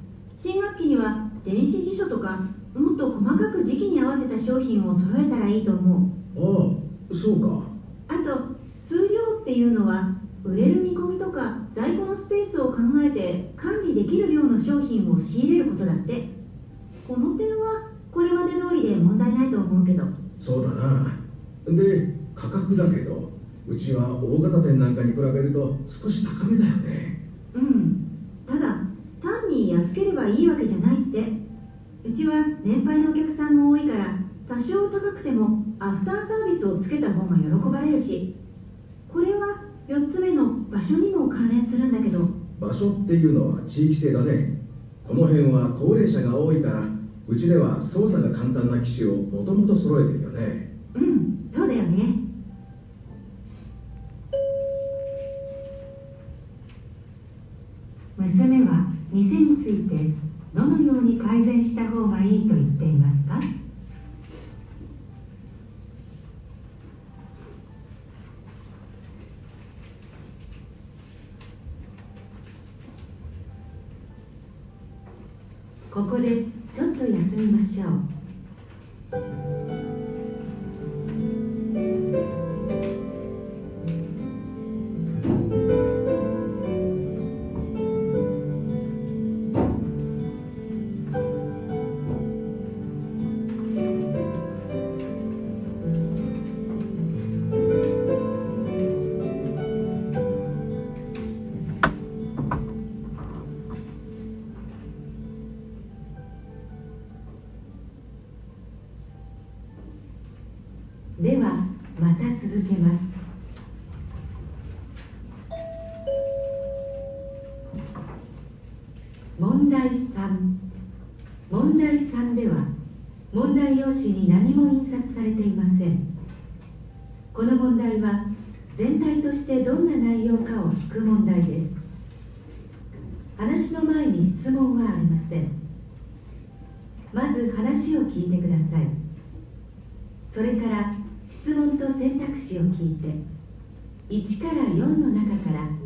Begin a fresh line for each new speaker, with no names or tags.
新学期には電子辞書とかもっと細かく時期に合わせた商品を揃えたらいいと思う。
ああそうか。
あと数量っていうのは売れる見込みとか在庫のスペースを考えて管理できる量の商品を仕入れることだって。この点はこれまで通りで問題ないと思うけど。
そうだな。で価格だけどうちは大型店なんかに比べると少し高めだよね。
うん。ただ単に安ければいいわけじゃないって。うちは年配のお客さんも多いから多少高くてもアフターサービスをつけた方が喜ばれるしこれは4つ目の場所にも関連するんだけど。
場所っていうのは地域性だね。この辺は高齢者が多いからうちでは操作が簡単な機種をもともと揃えてるよね。
うんそうだよね。
娘は店についてどのように改善した方がいいと言っていますか？ここでちょっと休みましょう。用紙に何も印刷されていません。この問題は全体としてどんな内容かを聞く問題です。話の前に質問はありません。まず話を聞いてください。それから質問と選択肢を聞いて1から4の中から